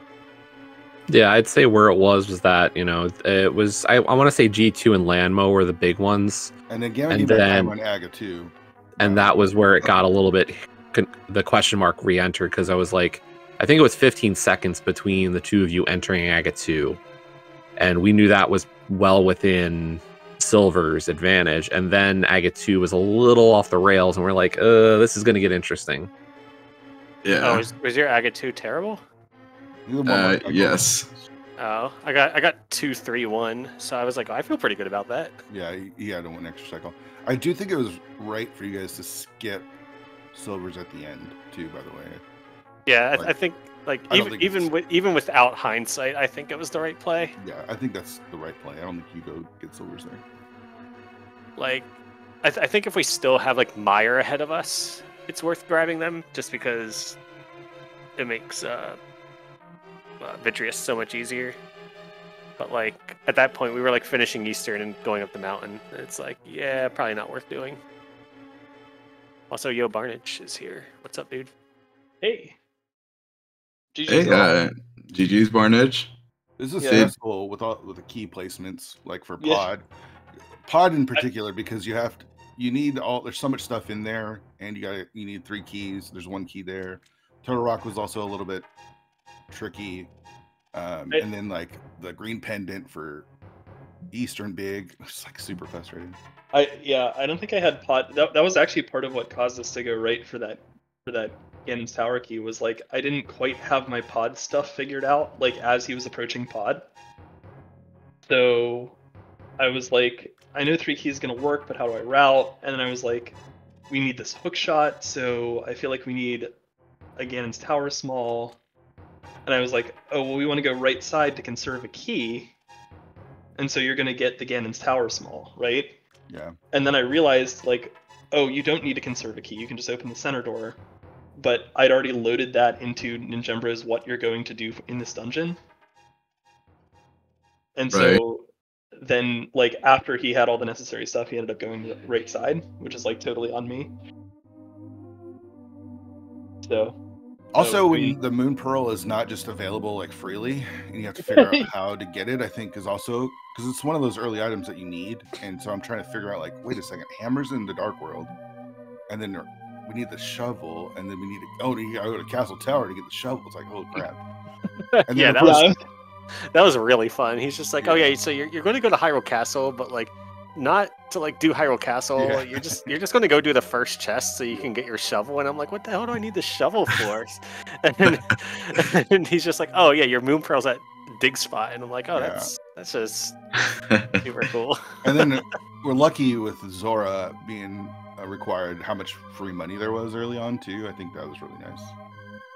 Yeah, I'd say where it was was that you know it was I, I want to say G two and Lanmo were the big ones, And then Gamma And came back then- on Aga too. and that was where it got a little bit con- the question mark re-entered because I was like, I think it was 15 seconds between the two of you entering Aga two, and we knew that was well within Silver's advantage, and then Aga two was a little off the rails, and we're like, uh, this is gonna get interesting. Yeah. Oh, was, was your Aga two terrible? You're the one uh, yes. Oh, I got I got two three one, so I was like, oh, I feel pretty good about that. Yeah, he, he had one extra cycle. I do think it was right for you guys to skip silvers at the end too. By the way, Yeah, I, Like, I think like I even think even with, even without hindsight, I think it was the right play. yeah, I think that's the right play. I don't think you go get silvers there. Like, I, th- I think if we still have like Mire ahead of us, it's worth grabbing them just because it makes uh, uh, Vitreous so much easier. But like at that point, we were like finishing Eastern and going up the mountain. It's like, yeah, probably not worth doing. Also, Yo Barnage is here. What's up, dude? Hey. GG's Hey, uh, GG's Barnage. This is Yeah. stressful with all with the key placements, like for Yeah. pod, pod in particular, because you have to, you need all. There's so much stuff in there, and you got you need three keys. There's one key there. Turtle Rock was also a little bit tricky, um, Right. and then like the green pendant for Eastern Big, it's like super frustrating. I yeah, I don't think I had pod. That, that was actually part of what caused us to go right for that for that Ganon's Tower key was like I didn't quite have my pod stuff figured out like as he was approaching pod. So I was like, I know three keys is gonna work, but how do I route? And then I was like, we need this hook shot, so I feel like we need a Ganon's Tower small. And I was like, oh well, we want to go right side to conserve a key. And so you're gonna get the Ganon's Tower small, right? Yeah, and then I realized like, oh, you don't need to conserve a key. You can just open the center door. But I'd already loaded that into Ninjembro's what you're going to do in this dungeon. And so then like after he had all the necessary stuff, he ended up going to the right side, which is like totally on me. So Also, when we- the Moon Pearl is not just available like freely, and you have to figure out how to get it, I think is also because it's one of those early items that you need. And so I'm trying to figure out like, wait a second, hammers in the Dark World, and then we need the shovel, and then we need to oh, you gotta go to Castle Tower to get the shovel. It's like, oh crap! And yeah, that course- was that was really fun. He's just like, oh yeah, so you're, you're going to go to Hyrule Castle, but like not to like do Hyrule Castle. Yeah. You're just you're just gonna go do the first chest so you can get your shovel. And I'm like, what the hell do I need the shovel for? and, and he's just like, oh yeah, your moon pearl's at dig spot. And I'm like, oh Yeah. that's that's just super cool. And then we're lucky with Zora being uh, required. How much free money there was early on too. I think that was really nice.